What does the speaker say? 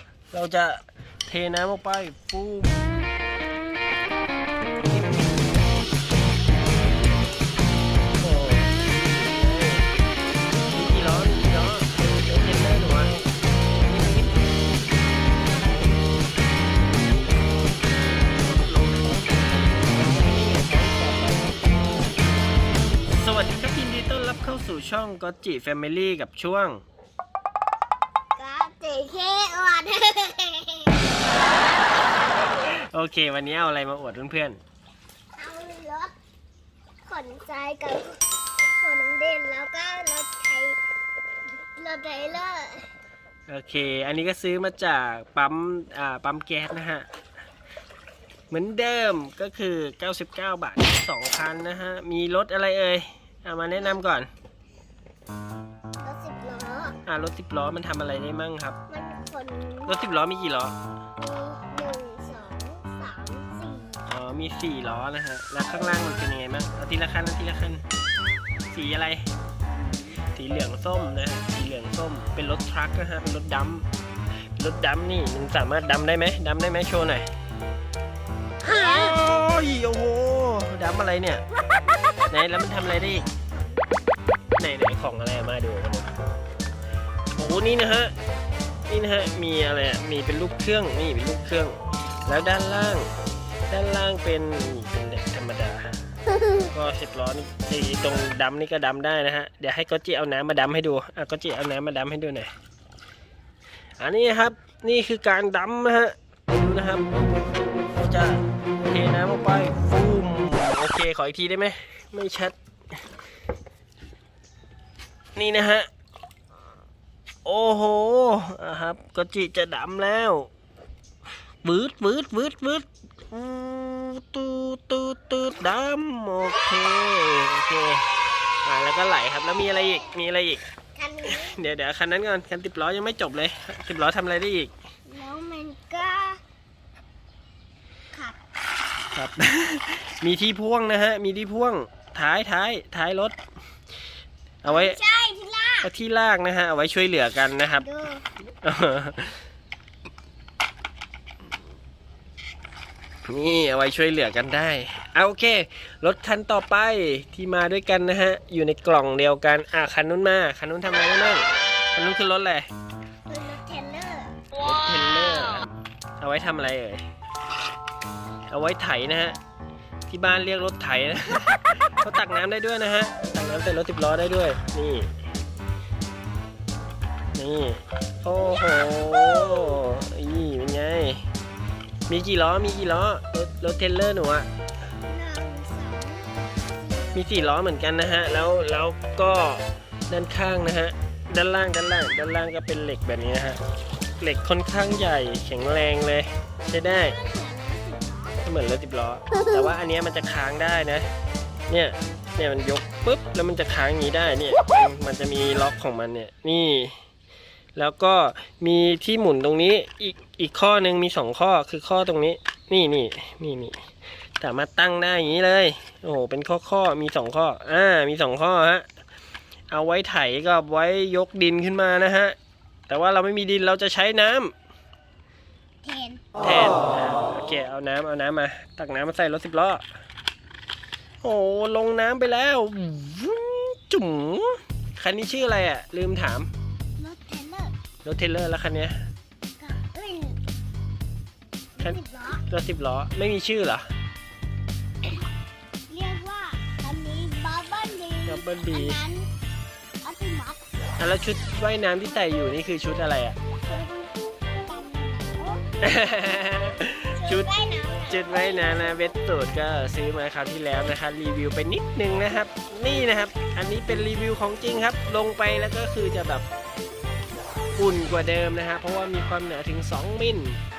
เราจะเทน้ำลงไปฟูมโอ้มีกี่ล้อกี่ล้อเดี๋ยวเทนเนอร์หนูอะสวัสดีครับยินดีต้อนรับเข้าสู่ช่องก็จิแฟมิลี่กับช่วง กาติเคอวดโอเค วันนี้เอาอะไรมาอวดเพื่อนเอารถขนทรายกับขนเด่นแล้วก็รถไถรถไถเลอร์ๆโอเค อันนี้ก็ซื้อมาจากปั๊มอ่าปั๊มแก๊สนะฮะ เหมือนเดิมก็คือ 99 บาทสองคันนะฮะ มีรถอะไรเอ่ยเอามาแนะนำก่อนรถสิบ ล้ออ่ารถสิบล้อมันทำอะไรได้มั่งครับ มันขนรถสิบล้อมีกี่ล้อมีหนึ่งสองสามสี่อ๋อมีสี่ล้อนะฮะแล้วข้างล่างมันเป็นยังไงบ้างเอาทีละคันเอาทีละคันสีอะไร สีเหลืองส้มนะฮะสีเหลืองส้มเป็นรถทรัคนะฮะเป็นรถดัมป์รถดัมป์นี่มันสามารถดัมได้ไหมดัมได้ไหมโชว์หน่อยโอ้ยโอ้โหดัมอะไรเนี่ยไหนแล้วมันทำอะไรได้อีกไหนไหนของอะไรมาดูกันหน่อยโอ้โหนี่นะฮะนี่นะฮะมีอะไรอะมีเป็นลูกเครื่องนี่เป็นลูกเครื่อง แล้วด้านล่าง ด้านล่างเป็นเป็นเหล็กธรรมดา ก็สิบล้อนี่ไอ้ตรงดำนี่ก็ดำได้นะฮะเดี๋ยวให้ก็จิเอาน้ำมาดำให้ดูอะก็จิเอาน้ำมาดำให้ดูหน่อยอันนี้นะครับนี่คือการดำนะฮะดูนะครับเราจะเทน้ำลงไปฟูมโอเคขออีกทีได้ไหมไม่ชัด นี่นะฮะ โอ้โหอะครับก็จิจะดำแล้ววืดวืดวืดวืดอูตูตูตูดดำโอเคโอเคอ่าแล้วก็ไหลครับแล้วมีอะไรอีกมีอะไรอีก คันนี้เดี๋ยวเดี๋ยวคันนั้นก่อนคันติบล้อยังไม่จบเลยติบล้อทำอะไรได้อีก แล้วมันก็ขับครับ มีที่พ่วงนะฮะ มีที่พ่วงท้ายท้ายท้ายรถ เอาไว้ ใช่ที่ลาก เอาที่ลากนะฮะเอาไว้ช่วยเหลือกันนะครับดูนี่เอาไว้ช่วยเหลือกันได้เอาโอเค รถคันต่อไปที่มาด้วยกันนะฮะ อยู่ในกล่องเดียวกัน อะคันนู้นมาคันนู้นทำอะไรได้บ้างคันนู้นคือรถอะไรคือรถเทรลเลอร์รถเทรลเลอร์เอาไว้ทำอะไรเอ่ยเอาไว้ไถนะฮะที่บ้านเรียกรถไถนะเขาตักน้ำได้ด้วยนะฮะตักน้ำใส่รถสิบล้อได้ด้วยนี่ นี่ โอ้โหนี่เป็นไง มีกี่ล้อ มีกี่ล้อ รถรถเทรลเลอร์หนูอะหนึ่งสองมีสี่ล้อเหมือนกันนะฮะ แล้วแล้วก็ด้านข้างนะฮะ ด้านล่างด้านล่าง ด้านล่างก็เป็นเหล็กแบบนี้นะฮะ เหล็กค่อนข้างใหญ่แข็งแรงเลยใช้ได้ก็เหมือนรถสิบล้อเหมือนรถสิบล้อ แต่ว่าอันเนี้ยมันจะค้างได้นะ เนี่ยเนี่ยมันยกปุ๊บแล้วมันจะค้างอย่างนี้ได้เนี่ย มันมันจะมีล็อกของมันเนี่ย นี่ แล้วก็มีที่หมุนตรงนี้อีกอีกข้อหนึ่งมีสองข้อคือข้อตรงนี้ นี่นี่นี่นี่สามารถตั้งได้อย่างนี้เลย โอ้โหเป็นข้อข้อมีสองข้ออ่ามีสองข้อฮะเอาไว้ไถกับไว้ยกดินขึ้นมานะฮะ แต่ว่าเราไม่มีดินเราจะใช้น้ำเทนแทนอ่าโอเคเอาน้ำเอาน้ำมา ตักน้ำมาใส่รถสิบล้อโอ้ลงน้ำไปแล้ว จุ๋มคันนี้ชื่ออะไรอะ ลืมถาม ร์รถเทรลเลอร์แล้วคันเนี้ยกับเอ้ยคันสิบล้อรถสิบล้อไม่มีชื่อเหรอเรียกว่าคันนี้บับเบิ้ลดี Bubble อั Bee นนั้นอัลติมัสอะแล้วชุดว่ายน้ำที่ใส่อยู่นี่คือชุดอะไรอะ ชุดได้น้ำจุดไว้นะนะเวทสูตรก็ซื้อมาคราวที่แล้วนะคะรีวิวไปนิดนึงนะครับ นี่นะครับ อันนี้เป็นรีวิวของจริงครับ ลงไปแล้วก็คือจะแบบ อุ่นกว่าเดิมนะฮะ เพราะว่ามีความหนาถึง 2 มิล